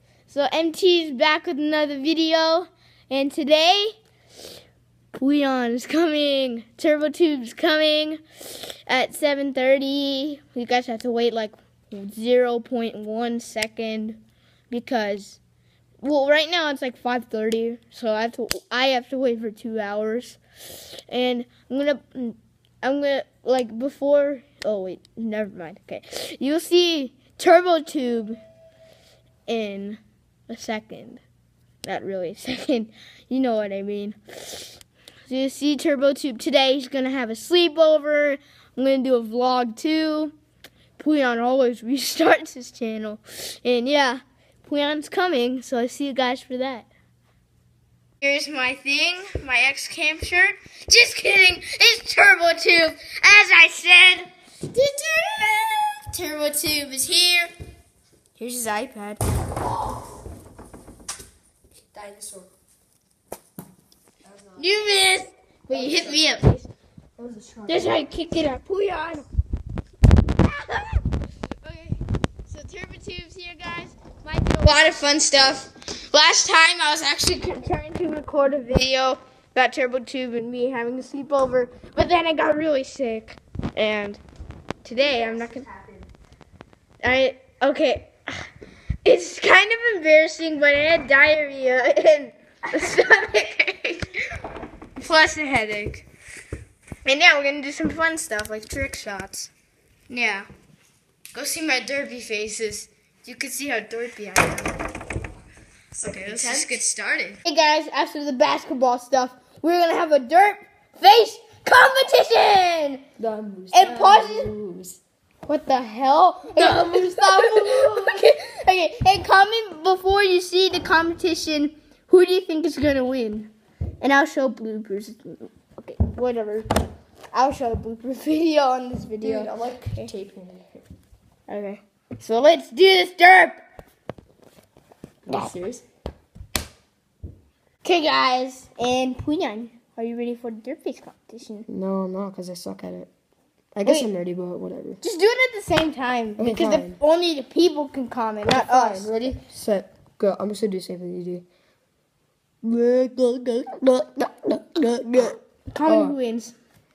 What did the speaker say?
So MT is back with another video, and today Puyon is coming. TurboTube's coming at 7:30. You guys have to wait like 0.1 second because well right now it's like 5:30 so I have to I have to wait for 2 hours and I'm to I'm to like before oh wait never mind okay. You'll see TurboTube in a second. Not really a second you know what I mean. So you see TurboTube today he's to have a sleepover. I'm to do a vlog too. Puyon always restarts his channel. And yeah Puyon's coming, so I see you guys for that. Here's my thing, my X Camp shirt. Just kidding, it's Turbo TurboTube. As I said, Turbo TurboTube is here. Here's his iPad. Dinosaur. You missed, but you hit me up. That was a shark. That's how I kick it at Puyon. okay, so TurboTube's here, guys. Might do a lot of fun stuff. Last time I was actually trying to record a video about TurboTube and me having a sleepover, but then I got really sick. And today I'm not gonna. I okay. It's kind of embarrassing, but I had diarrhea and a stomach ache, plus a headache. And now we're gonna do some fun stuff like trick shots. Yeah. Go see my derpy faces. You can see how derpy I am. Okay, let's just get started. Hey guys, after the basketball stuff, we're gonna have a derp face competition! The moose. And the pauses- What the hell? The moose, the moose. okay, okay, and comment before you see the competition, who do you think is gonna win? And I'll show bloopers. Okay, whatever. I'll show a blooper video on this video. Dude, I like Okay. taping it. Okay. So let's do this derp. Serious? Okay, guys, and Puyan, are you ready for the derp face competition? No, I'm not because I suck at it. I guess Wait. I'm ready, but whatever. Just do it at the same time Okay, because the, fine. only the people can comment, not us. Ready? Set. Go. I'm just gonna do the same thing you do. Comment Oh. who wins.